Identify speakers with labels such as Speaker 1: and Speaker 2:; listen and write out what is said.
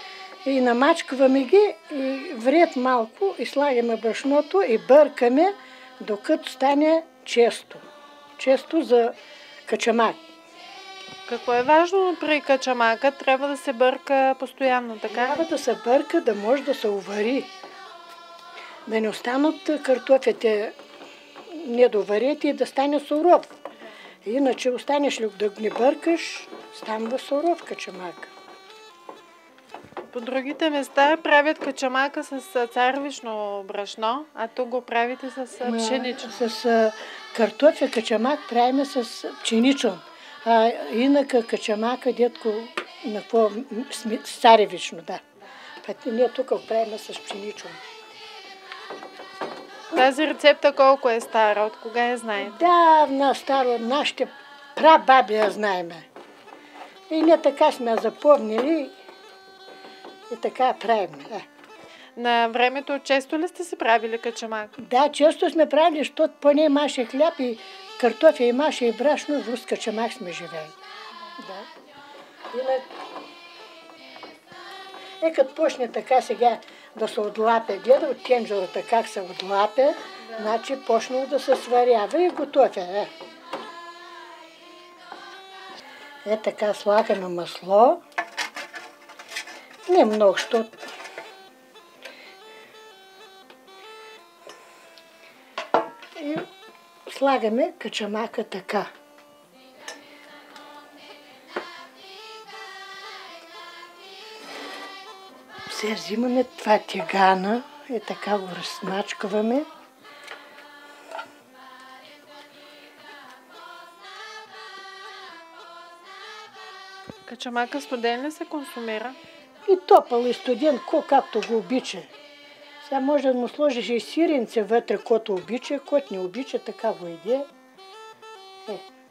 Speaker 1: и намачкваме ги и вред малко и слагаме брашното и бъркаме, докато стане често. Често за качамак.
Speaker 2: Какво е важно при качамака? Трябва да се бърка постоянно, така
Speaker 1: Трябва да се бърка, да може да се увари. Да не останат картофите недоварити и да стане суров. Иначе останеш ли да не бъркаш, става суров качамак.
Speaker 2: По другите места правят качамака с а, царевично брашно, а тук го правите с а, пшенично.
Speaker 1: С картофи качамак правиме с пшеничен. А инака качамака, детко, на с царевично, да. Път ние тук го правиме с пшеничен.
Speaker 2: Тази рецепта колко е стара? От кога я знаете?
Speaker 1: Давна старо, нашите прабаби я знаеме. И ние така сме запомнили и така правим. Е.
Speaker 2: На времето често ли сте си правили качамак?
Speaker 1: Да, често сме правили, защото поне имаше хляб и картофи, имаше и брашно, в руска чамак сме живели. Да. Инак... Е, като почне така сега да се отлапе, гледа от тенджерата как се отлапе, значи почнало да се сварява и готов е. е. Е така слагаме масло. Не много, защото и слагаме качамака така. Сега взимаме това тегана, е така го размачкваме.
Speaker 2: Качамака студен ли се консумира?
Speaker 1: И топъл и студент, ко както го обича. Сега може да му сложиш и сиренце вътре, който обича, който не обича, така го иде. Е.